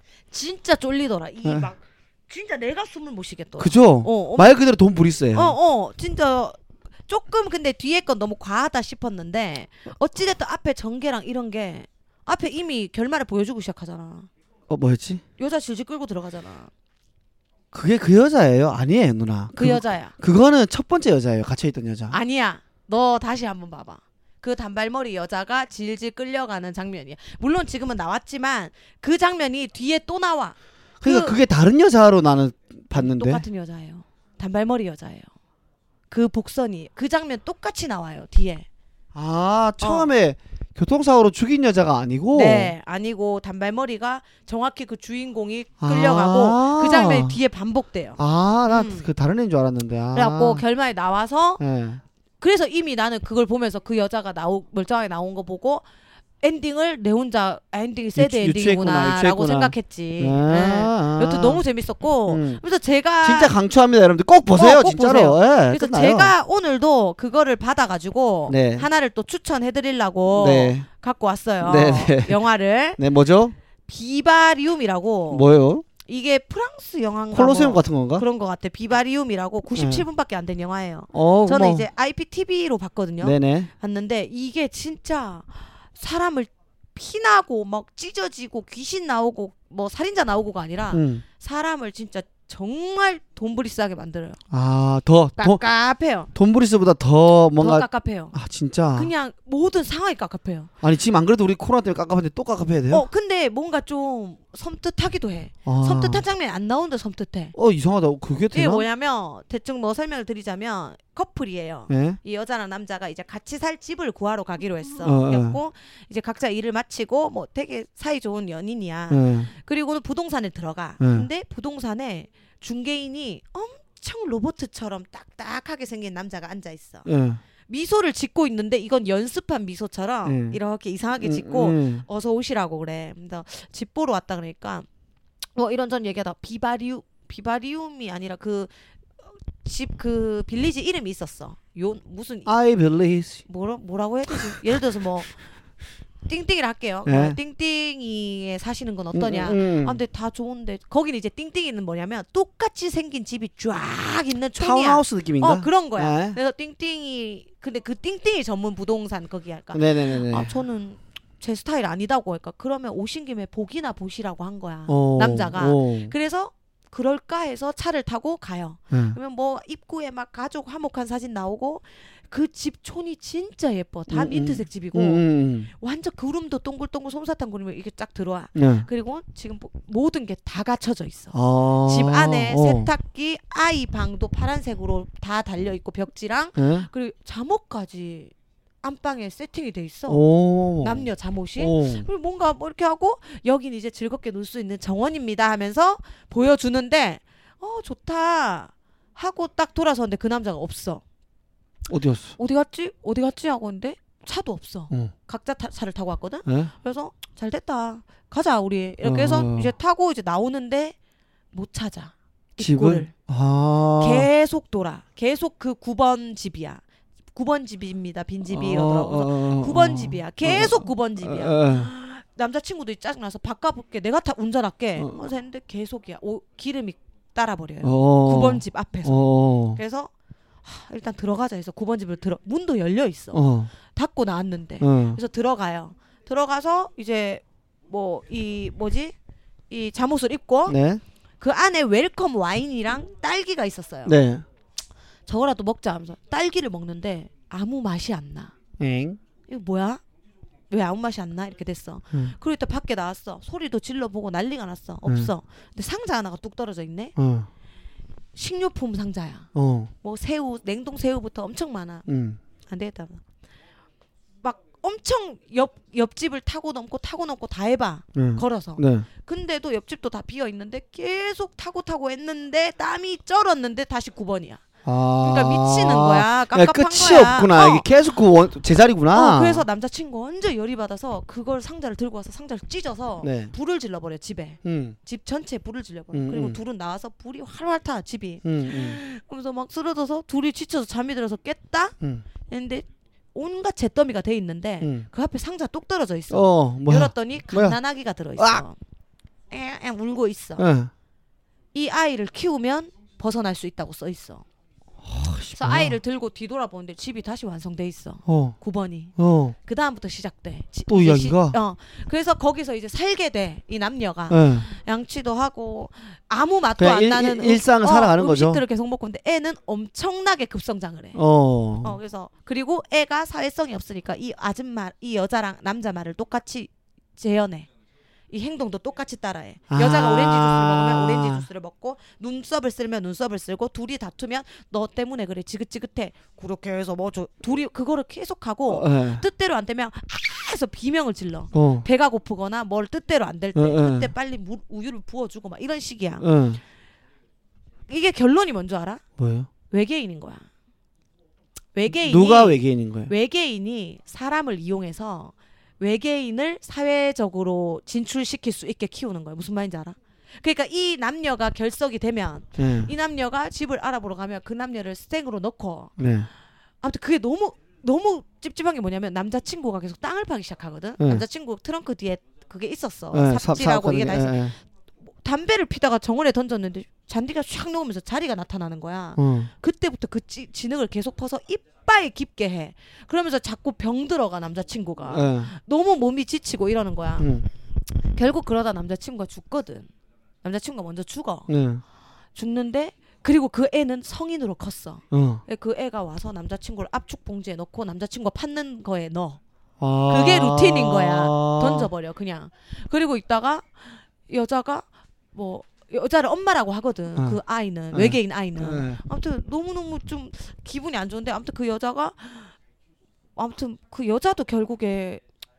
진짜 쫄리더라. 이게 네. 막, 진짜 내가 숨을 못 쉬겠더라. 그죠? 어, 엄- 말 그대로 돈 부리스예요. 어, 어, 진짜. 조금 근데 뒤에 건 너무 과하다 싶었는데 어찌됐든 앞에 전개랑 이런 게 앞에 이미 결말을 보여주고 시작하잖아. 어, 뭐였지? 여자 질질 끌고 들어가잖아. 그게 그 여자예요? 아니에요, 누나. 그 여자야. 그거는 첫 번째 여자예요. 갇혀 있던 여자. 아니야. 너 다시 한번 봐봐. 그 단발머리 여자가 질질 끌려가는 장면이야. 물론 지금은 나왔지만 그 장면이 뒤에 또 나와. 그러니까 그- 그... 게 다른 여자로 나는 봤는데. 똑같은 여자예요. 단발머리 여자예요. 그 복선이 그 장면 똑같이 나와요 뒤에. 아, 처음에 교통사고로 죽인 여자가 아니고 어. 네 아니고 단발머리가 정확히 그 주인공이 끌려가고 아. 그 장면이 뒤에 반복돼요. 아, 나 음. 그 다른 애인 줄 알았는데. 아. 그래갖고 결말에 나와서 예. 그래서 이미 나는 그걸 보면서 그 여자가 나오 멀쩡하게 나온 거 보고 엔딩을 내 혼자 아, 엔딩이 새드 유추- 유추했구나, 엔딩이구나라고 유추했구나. 생각했지. 네. 아, 아. 여튼 너무 재밌었고 음. 그래서 제가 진짜 강추합니다, 여러분들. 꼭 보세요, 어, 꼭 진짜로. 예, 그래서 끝나요. 제가 오늘도 그거를 받아가지고 네. 하나를 또 추천해드리려고 네, 갖고 왔어요. 네, 네. 영화를 네 뭐죠? 비바리움이라고 뭐예요? 이게 프랑스 영화인가 어. 콜로세움 뭐 같은 건가? 그런 것 같아. 비바리움이라고 97분밖에 안 된 영화예요. 어, 저는 뭐. 이제 IPTV로 봤거든요. 네네. 봤는데 이게 진짜 사람을 피나고 막 찢어지고 귀신 나오고 뭐 살인자 나오고가 아니라 음. 사람을 진짜 정말 돈부리싸게 만들어요. 아, 더 돈, 깝깝해요. 돈브리스보다 더 뭔가 더 깝깝해요. 아 진짜 그냥 모든 상황이 깝깝해요. 아니 지금 안 그래도 우리 코로나 때문에 깝깝한데 또 깝깝해야 돼요? 어, 근데 뭔가 좀 섬뜩하기도 해. 아. 어, 섬뜩한 장면이 안 나오는데 섬뜩해. 어 이상하다. 그게 이게 되나? 뭐냐면 대충 뭐 설명을 드리자면 커플이에요. 예. 이 여자랑 남자가 이제 같이 살 집을 구하러 가기로 했어. 어, 어. 였고 이제 각자 일을 마치고 뭐 되게 사이 좋은 연인이야. 예. 그리고는 부동산에 들어가. 네. 근데 부동산에 중개인이 엄청 로봇처럼 딱딱하게 생긴 남자가 앉아 있어. 예. 미소를 짓고 있는데 이건 연습한 미소처럼 음. 이렇게 이상하게 음, 짓고 음. 어서 오시라고 그래. 그래서 집 보러 왔다 그러니까 뭐 이런저런 얘기하다 비바리움 비바리움이 아니라 그 집 그 빌리지 이름이 있었어. 요 무슨 I believe. 뭐라, 뭐라고 해야 되지? 예를 들어서 뭐 띵띵이라 할게요. 네. 어, 띵띵이에 사시는 건 어떠냐? 음, 음. 아, 근데 다 좋은데 거기는 이제 띵띵이는 뭐냐면 똑같이 생긴 집이 쫙 있는 촌이야. 타운하우스 느낌인가? 어 그런 거야. 네. 그래서 띵띵이 근데 그 띵띵이 전문 부동산 거기 할까? 네네네네. 아 저는 제 스타일 아니다고 하니까 그러면 오신 김에 보기나 보시라고 한 거야. 어, 남자가. 어. 그래서 그럴까 해서 차를 타고 가요. 예. 그러면 뭐 입구에 막 가족 화목한 사진 나오고 그 집 촌이 진짜 예뻐. 다 음, 음. 민트색 집이고 음, 음, 완전 그림도 동글동글 솜사탕 그림이 이렇게 쫙 들어와. 음. 예. 그리고 지금 모- 모든 게 다 갖춰져 있어. 아. 집 안에 어. 세탁기, 아이 방도 파란색으로 다 달려 있고 벽지랑 예? 그리고 잠옷까지 안방에 세팅이 돼 있어. 오. 남녀 잠옷이. 오. 그리고 뭔가 뭐 이렇게 하고 여긴 이제 즐겁게 놀 수 있는 정원입니다 하면서 보여주는데 어 좋다 하고 딱 돌아서는데 그 남자가 없어. 어디였어? 어디 갔지? 어디 갔지? 하고 있는데 차도 없어. 어. 각자 타- 차를 타고 왔거든. 예? 그래서 잘 됐다. 가자 우리 이렇게 해서 어. 이제 타고 이제 나오는데 못 찾아. 집을 입구를. 아. 계속 돌아. 계속 그 9번 집이야. 9번 집입니다. 빈 어, 집이라더라고. 그래서 9번 집이야. 계속 9번 집이야. 어, 남자친구도 짜증나서 바꿔볼게. 내가 다 운전할게. 어. 그래서 했는데 계속이야. 오, 기름이 따라버려요. 어. 네. 9번 집 앞에서. 어. 그래서 하, 일단 들어가자 해서 9번 집을 들어. 문도 열려 있어. 어. 닫고 나왔는데. 어. 그래서 들어가요. 들어가서 이제 뭐 이 뭐지? 이 잠옷을 입고 네. 그 안에 웰컴 와인이랑 딸기가 있었어요. 네. 저거라도 먹자 하면서 딸기를 먹는데 아무 맛이 안 나. 엥. 이거 뭐야? 왜 아무 맛이 안 나? 이렇게 됐어. 음. 그리고 이따 밖에 나왔어. 소리도 질러보고 난리가 났어. 없어. 근데 상자 하나가 뚝 떨어져 있네. 어. 식료품 상자야. 어. 뭐 새우, 냉동 새우부터 엄청 많아. 음. 안 되겠다. 막 엄청 옆 옆집을 타고 넘고 타고 넘고 다 해봐. 네. 걸어서. 네. 근데도 옆집도 다 비어 있는데 계속 타고 타고 했는데 땀이 쩔었는데 다시 9번이야. 아. 그러니까 미치는 거야. 야, 깝깝한 끝이 거야. 없구나. 어. 이게 계속 그 원, 제자리구나. 어, 그래서 남자친구 완전 열이 받아서 그걸 상자를 들고 와서 상자를 찢어서 네. 불을 질러버려 집에 음. 집 전체에 불을 질러버려 음, 그리고 음. 둘은 나와서 불이 활활 타 집이 음. 음. 그러면서 막 쓰러져서 둘이 지쳐서 잠이 들어서 깼다 음. 했는데 온갖 잿더미가 돼 있는데 음. 그 앞에 상자 똑 떨어져 있어 어, 뭐야? 열었더니 뭐야? 갓난아기가 들어있어 에, 에, 울고 있어 예. 이 아이를 키우면 벗어날 수 있다고 써 있어 그래서 뭐야? 아이를 들고 뒤돌아보는데 집이 다시 완성돼 있어 어. 9번이 어. 그 다음부터 시작돼. 지- 또 이제 이야기가? 시- 어. 그래서 거기서 이제 살게 돼. 이 남녀가 예. 양치도 하고 아무 맛도 그냥 안 일- 나는 어, 일- 일상을 살아가는 거죠. 음식들을 계속 먹고 근데 애는 엄청나게 급성장을 해. 어. 어. 그래서 그리고 애가 사회성이 없으니까 이 아줌마 이 여자랑 남자 말을 똑같이 재현해. 이 행동도 똑같이 따라해. 여자가 아. 오렌지 주스를 먹으면 오렌지 주스를 먹고 눈썹을 쓸면 눈썹을 쓸고 둘이 다투면 너 때문에 그래 지긋지긋해. 그렇게 해서 뭐 저 둘이 그거를 계속하고 어. 예. 뜻대로 안 되면 아 해서 비명을 질러 어. 배가 고프거나 뭘 뜻대로 안 될 때 응, 응. 그때 빨리 물, 우유를 부어주고 막 이런 식이야 예. 이게 결론이 뭔 줄 알아? 뭐예요? 외계인인 거야 외계인이 네, 누가 외계인인 거예요? 외계인이 사람을 이용해서 외계인을 사회적으로 진출시킬 수 있게 키우는 거예요. 무슨 말인지 알아? 그러니까 이 남녀가 결석이 되면 예. 이 남녀가 집을 알아보러 가면 그 남녀를 스탱으로 넣고 네. 아무튼 그게 너무 너무 찝찝한 게 뭐냐면 남자 친구가 계속 땅을 파기 시작하거든. 네. 남자 친구 트렁크 뒤에 그게 있었어. 예, 삽- 삽질하고 사업하는 이게 다 게, 있어. 예, 예. 담배를 피다가 정원에 던졌는데 잔디가 샥 녹으면서 자리가 나타나는 거야. 어. 그때부터 그 지, 진흙을 계속 퍼서 이빨 깊게 해. 그러면서 자꾸 병 들어가 남자 친구가. 예. 너무 몸이 지치고 이러는 거야. 음. 결국 그러다 남자 친구가 죽거든. 남자 친구가 먼저 죽어. 예. 죽는데 그리고 그 애는 성인으로 컸어. 어. 그 애가 와서 남자친구를 압축 봉지에 넣고 남자친구가 팠는 거에 넣어 아. 그게 루틴인 거야. 어. 던져버려 그냥 그리고 있다가 여자가 뭐 여자를 엄마라고 하거든 어. 그 아이는 어. 외계인 아이는 예. 아무튼 너무너무 좀 기분이 안 좋은데 아무튼 그 여자가 아무튼 그 여자도 결국에